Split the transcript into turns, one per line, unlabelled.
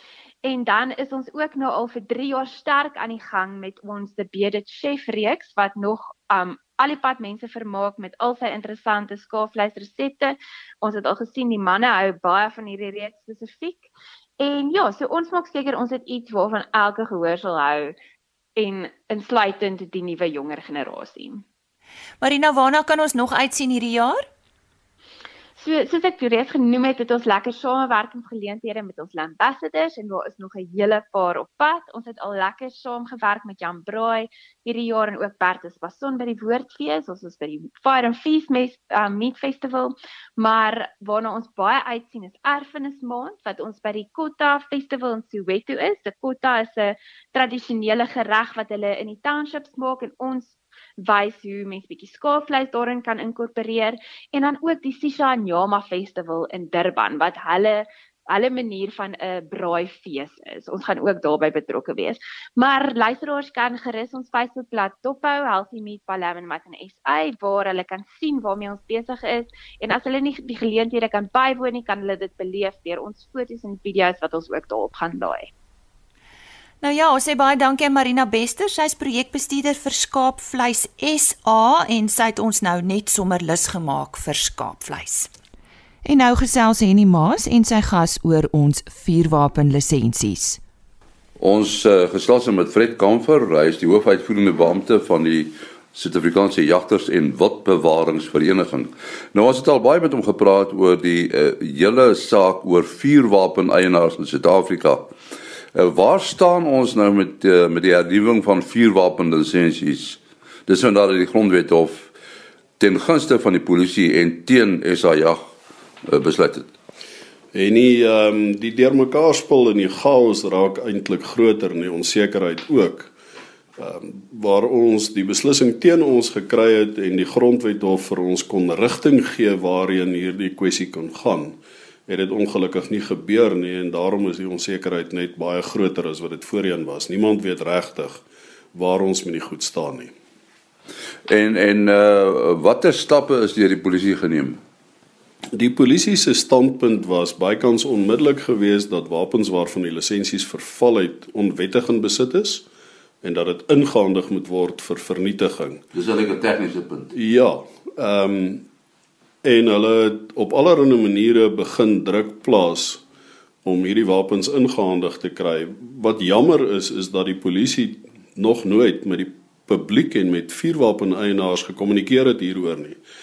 En dan is ons ook nou al vir 3 jaar sterk aan die gang met ons The Bearded Chef reeks wat nog um al die pad mense vermaak met al sy interessante skaapvleisresepte. Ons het al gesien die manne hou baie van hierdie reeks spesifiek. En ja, so ons maak seker ons het iets waarvan elke gehoor sal hou en insluitend die nuwe jonger generasie.
Marina, waarna kan ons nog uitsien hierdie jaar?
So soos ek reeds genoem het, het ons lekker samewerkingsgeleenthede met ons ambassadors en daar is nog 'n hele paar op pad. Ons het al lekker saamgewerk met Jan Braai hierdie jaar en ook Bertus Bason by die Woordfees. Ons is by die Fire and Feast Mes, um, Meat Festival. Maar waarna ons baie uitsien is Erfenis Maand wat ons by die Kotta Festival in Soweto is. Die Kotta is 'n tradisionele gereg wat hulle in die townships maak en ons wys hoe mense bietjie skaapvleis daarin kan inkorporeer en dan ook die Sisha Nyama Festival in Durban wat hulle hulle manier van 'n braaifees is. Ons gaan ook daarbey betrokke wees. Maar luisteraars kan gerus ons Facebookblad dophou Healthy Meat Palam en Mutton SA waar hulle kan sien waarmee ons besig is en as hulle nie die geleenthede kan bywoon nie, kan hulle dit beleef deur ons foto's en video's wat ons ook daarop gaan laai.
Nou ja, ons sê baie dankie aan Marina Bester. Sy's projekbestuurder vir Skaapvleis SA en sy het ons nou net sommer lus gemaak vir skaapvleis. En nou gesels Henny Maas en sy gas oor ons vuurwapen lisensies.
Ons uh, gesels met Fred Kamfer, hy is die hoofuitvoerende beampte van die Suid-Afrikaanse Jagters en Wildbewaringsvereniging. Nou ons het al baie met hom gepraat oor die uh, hele saak oor vuurwapen eienaars in Suid-Afrika. Uh, waar staan ons nou met uh, met die hernuwing van vuurwapen lisensies? Dis nou dat die grondwet of ten gunste van die polisie en teen SAJAG uh, besluit het.
En die ehm um, die deurmekaar spul en die chaos raak eintlik groter en die onsekerheid ook. Ehm um, waar ons die beslissing teen ons gekry het en die grondwet hof vir ons kon rigting gee waarheen hierdie kwessie kon gaan het dit ongelukkig nie gebeur nie en daarom is die onsekerheid net baie groter as wat dit voorheen was. Niemand weet regtig waar ons met die goed staan nie.
En en uh watter stappe is deur die polisie geneem?
Die polisie se standpunt was bykans onmiddellik geweest dat wapens waarvan die lisensies verval het onwettig in besit is en dat dit ingehandig moet word vir vernietiging.
Dis 'n tegniese punt.
Ja, ehm um, en hulle op allerlei maniere begin druk plaas om hierdie wapens ingehandig te kry. Wat jammer is is dat die polisie nog nooit met die publiek en met vuurwapeneienaars gekommunikeer het hieroor nie.